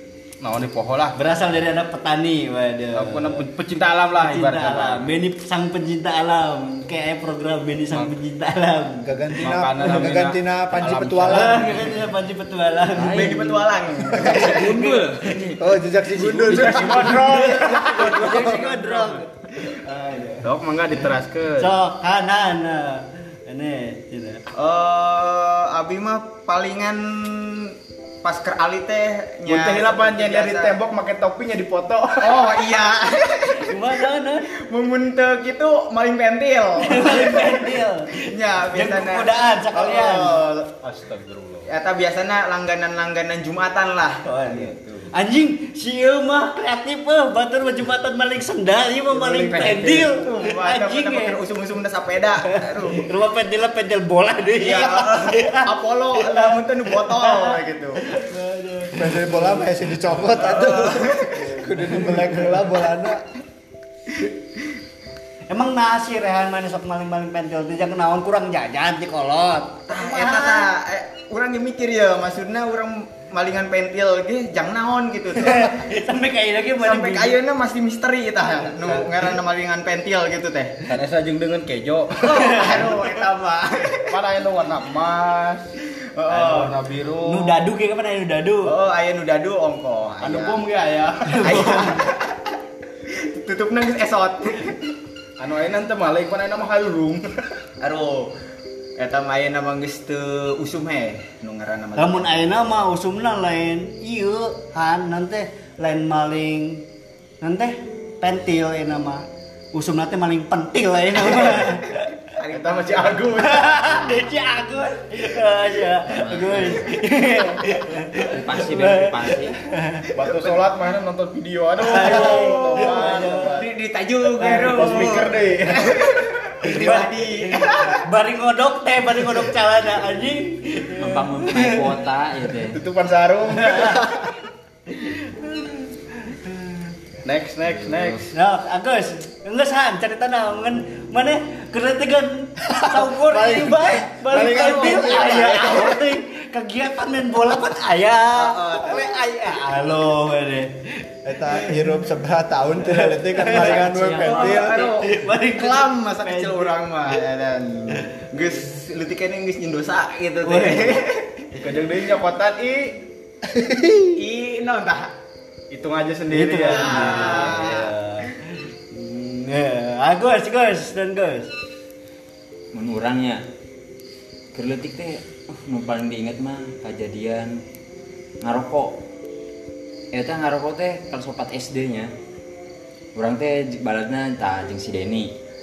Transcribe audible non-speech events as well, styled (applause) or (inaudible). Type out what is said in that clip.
naon di poho lah. Berasal dari anak petani, waduh. Aku na pecinta alam lah Pencinta ibaratnya. alam. Benny sang pencinta alam. Kayak program Benny sang pencinta alam. Gagantina, gagantina Panji alam Petualang. Katanya (laughs) Panji petualang. Bagi petualang. gundul Oh, jejak si Gundul. Jadi si gondrong. Dok mangga diteraskeun. Sok kanan. nah. Ini, ini. Eh, abi mah palingan pas ke ali teh nya- teh hilapan dari tembok make topinya dipoto. Oh iya. (laughs) Gimana, nah? Mun teu kitu maling pentil. (laughs) Pentil. Ya, Yang biasana. kekudaan sekalian. Oh, Astagfirullah. Eta biasana langganan-langganan Jumatan lah. Oh, gitu. Anjing, si ieu mah kreatif eh, batur mah jumatan maling sendal, ieu mah maling pendil. Anjing Anjing ya. usum-usum na sepeda. Aduh. Rumah pendil pendil bola deh. Iya, (laughs) Apollo lamun teu nu botol gitu. Pendel bola mah esi dicopot atuh. Kudu dibelek heula bolana. Emang nasi rehan mana sok maling-maling pentil teh jangan naon kurang jajan di kolot. Tah eta tah urang ge mikir ya maksudna urang malingan pentil ge jang naon gitu teh. (laughs) Sampai kayak lagi Sampai ka ayeuna masih misteri tah nu ngaranna malingan pentil gitu teh. Karena saya jeung dengan kejo. (laughs) Oh, aduh eta mah. (laughs) Mana aya nu warna emas, nu Heeh. warna biru. Nu dadu kayak mana nu dadu. Oh, aya nu dadu ongko. Anu bom ge aya. Aya. Tutupna geus esot. Anu aya teh maling pan aya mah halurung. Aduh. Eta mah ayeuna mah geus teu usum he nu ngaranna mah. Lamun ayeuna mah usumna lain ieu han nanti lain maling nanti pentil ayeuna mah. Usumna teh maling pentil ayeuna mah. (laughs) Eta mah si Agus. (laughs) Deci Agus. Ah, ya, Agus. pasti ben pasti Batu sholat mana nonton video aduh. Di ditajuk geru. Pas speaker deh. (laughs) pribadi. Bari ngodok teh, bari ngodok calana anjing. naik kuota ya teh Tutupan sarung. next next next. Nah, Agus, geus han cerita naon mana keretegan saukur ini bae, balik Balikan pentil pentil. aya teh kegiatan main bola kan aya. We aya. Halo, we. Eta hirup seberapa tahun teh leutik kan malingan we pentil. Aduh, Bari kelam masa kecil orang mah ya, dan geus leutik kene geus nyendosa gitu teh. Kajeng deui nyokotan i I naon tah? hitung aja sendiri ya. Agus, Gus, dan Gus. mun urang ya kerletik teh uh, paling diinget mah kejadian ngarokok eta ngarokok teh kalau sopat SD nya urang teh baladna tah jeung si Deni